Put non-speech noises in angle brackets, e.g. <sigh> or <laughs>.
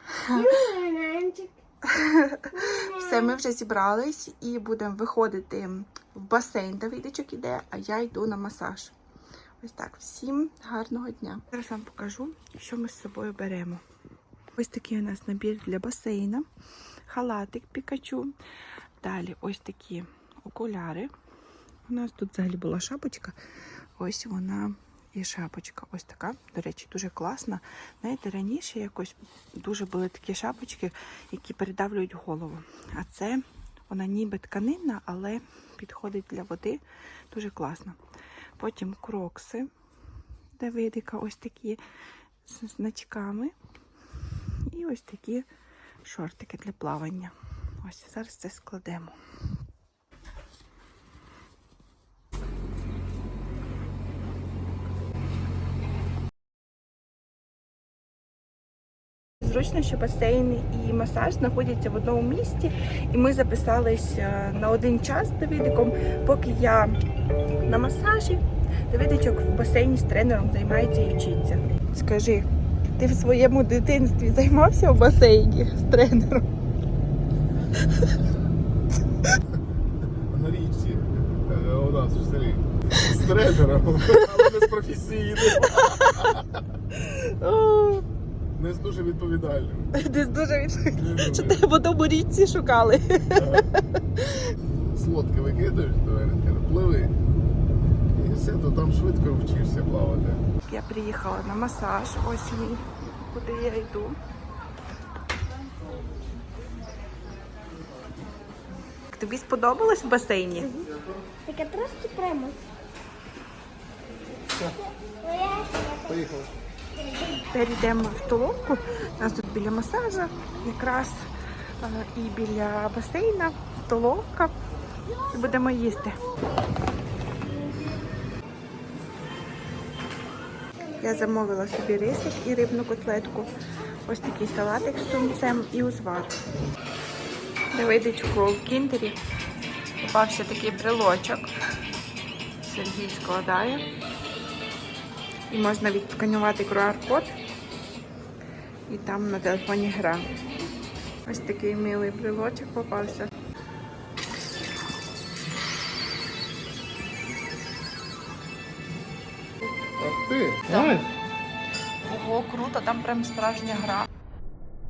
Все, ми вже зібрались і будемо виходити в басейн. Давидичок іде, а я йду на масаж. Ось так, всім гарного дня. Зараз вам покажу, що ми з собою беремо. Ось такий у нас набір для басейна, халатик Пікачу. Далі ось такі окуляри. У нас тут взагалі була шапочка. Ось вона і шапочка. Ось така. До речі, дуже класна. Знаєте, раніше якось дуже були такі шапочки, які передавлюють голову. А це вона ніби тканинна, але підходить для води дуже класно. Потім крокси Давидика, ось такі з значками. І ось такі шортики для плавання. Ось зараз це складемо. Зручно, що басейн і масаж знаходяться в одному місці, і ми записались е, на один час з Давидиком, поки я на масажі. Давидичок в басейні з тренером займається і вчиться. Скажи, ти в своєму дитинстві займався в басейні з тренером? На річці е, у нас в селі. З тренером, <laughs> але не з професійним. Не з дуже відповідальним. Десь дуже від... Тренує. Що тебе в одному річці шукали. Слодки викидаєш до веретка, пливи. І все, то там швидко вчишся плавати. Я приїхала на масаж, ось він, куди я йду. Тобі сподобалось в басейні? Таке трошки прямо. Поїхали. Тепер йдемо в столовку. У нас тут біля масажа, якраз і біля басейна, столовка. І будемо їсти. Я замовила собі рисик і рибну котлетку. Ось такий салатик з тунцем і узвар. Давидечку в кіндері попався такий брелочок. Сергій складає. І можна відсканювати QR-код. І там на телефоні гра. Ось такий милий брелочок попався. Ах ти, Ого, круто, там прям справжня гра.